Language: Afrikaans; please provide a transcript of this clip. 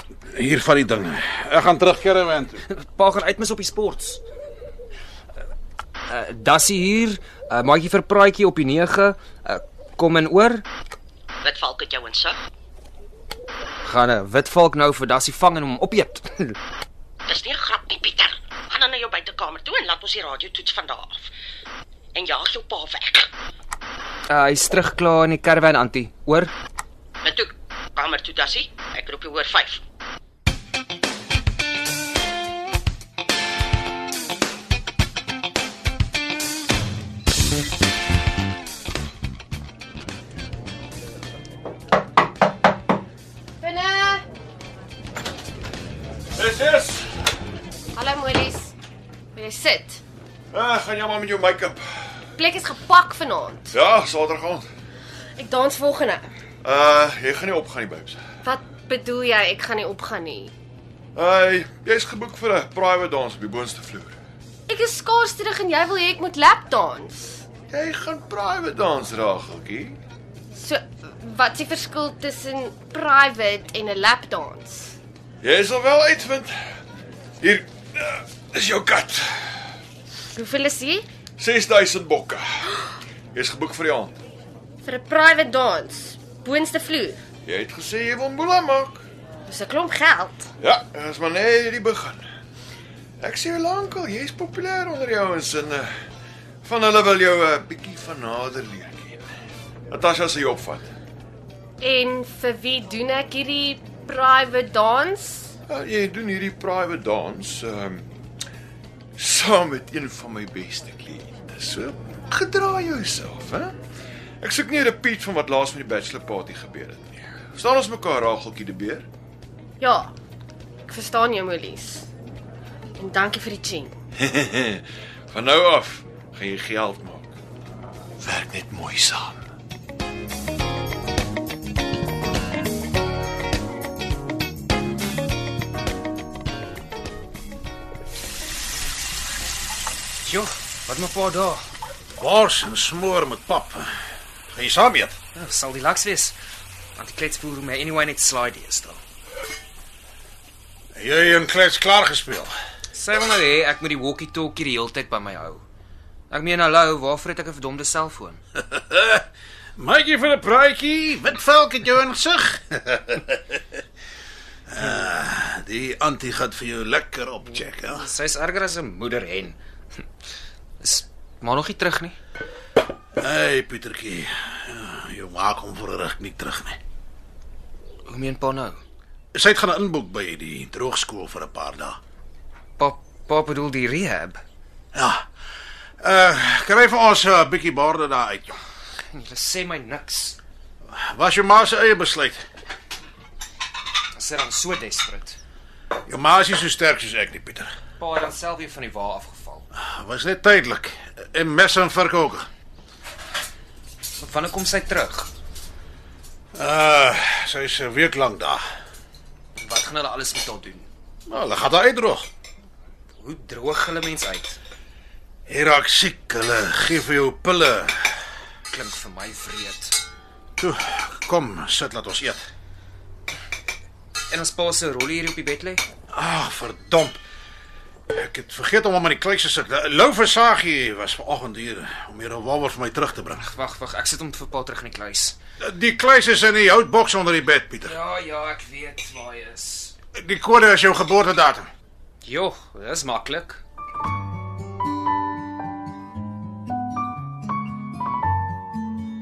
Hier van die ding. Ek gaan terug caravan toe. Pa gaan uitmis op die sports. Uh, uh, Dassie hier, uh, maatjie vir 'n praatjie op die 9, uh, kom in oor. Witvalk het jou insig. Gaan 'n witvalk nou vir Dassie vang en hom opeet. Dis nie 'n grap nie, Pieter. Gaan dan na jou buitekkamer toe en laat ons die radio toets van daar af. En jaag jou pa weg. uh, hy's terug klaar in die karavaan antie. Oor. Net toe kamer toe, Dassie. Ek roep jou oor 5. Binne. Dis is. Hallo Molies. Wil jy sit? Ag, gaan jy maar met jou make-up. Plek is gepak vanaand. Ja, Saterdag aand. Ek dans volgende. Uh, jy gaan nie opgaan nie, babes. Wat bedoel jy? Ek gaan nie opgaan nie. Hey, jy's geboek vir 'n private dans op die boonste vloer. Ek is skaars terug en jy wil hê ek moet lap dans. Jy gaan private dans, Rageltjie. So wat s'ie verskil tussen private en 'n lapdans? Jy sal wel uitvind. Hier eh, is jou kat. Hoeveel is dit 6000 bokke. Jy's geboek vir die aand. vir 'n private dans? Boonste vloer. Jy het gesê jy wil boela maak. Dis 'n klomp geld. Ja, as maar net hierdie begin. Ek sê jou lankal, jy's populêr onder die ouens en eh, van hulle wil jou 'n bietjie van nader leer ken. Natasha sê jy opvat. En vir wie doen ek hierdie private dans? Ja, jy doen hierdie private dans ehm saam met een van my beste kliënte. So gedra jouself, hè? Ek soek nie 'n repeat van wat laas met die bachelor party gebeur het nie. Staan ons mekaar rageltjie die beer? Ja. Ek verstaan jou, Molies. En dankie vir die ching. Van nou af gaan jy geld maak. Werk net mooi saam. Jo, wat my pa daar. Wors en smoor met pap. Gaan jy saam eet? Nou, sal die laks wees. Want die klets voer my anyway net slide hier staan. Jy en Klets klaar gespeel. Sy wil nou hê ek moet die walkie-talkie die hele tyd by my hou. Ek meen hallo, waarvoor het ek 'n verdomde selfoon? Maak jy vir 'n praatjie? Wit velk het jou in gesig. ah, die anti gaan vir jou lekker opcheck, hè? Sy's erger as 'n moeder hen. Is maar nog nie terug nie. Hey Pietertjie. Ja, Jou maak hom vir 'n ruk nie terug nie. Hoe meen pa nou? Sy het gaan inboek by die droogskool vir 'n paar dae. Pa pa bedoel die rehab. Ja. Uh, kry vir ons 'n uh, bietjie borde daar uit. En jy sê my niks. Was jou ma se eie besluit. As sy dan so desperate. Jou ma is nie so sterk soos ek nie, Pieter. Pa het dan self weer van die wa afgeval. Was net tydelik. En mes en vark ook. Want wanneer kom sy terug? Uh, sy is 'n week lank daar. En Wat gaan hulle alles met haar doen? Nou, hulle gaan daar uitdroog. Hoe droog hulle mens uit? Hier raak siek. Hulle gee vir jou pille. Klink vir my wreed. Toe, kom, sit laat ons eet. En ons pa se rollie hier op die bed lê. Ag, Ah, verdomp. Ek het vergeet om hom aan die kluis te sit. Lou Versagie was vanoggend hier om hier 'n revolver vir my terug te bring. Wag, wag, ek sit hom vir pa terug in die kluis. Die kluis is in die houtboks onder die bed, Pieter. Ja, ja, ek weet waar hy is. Die kode is jou geboortedatum. Jo, dis maklik.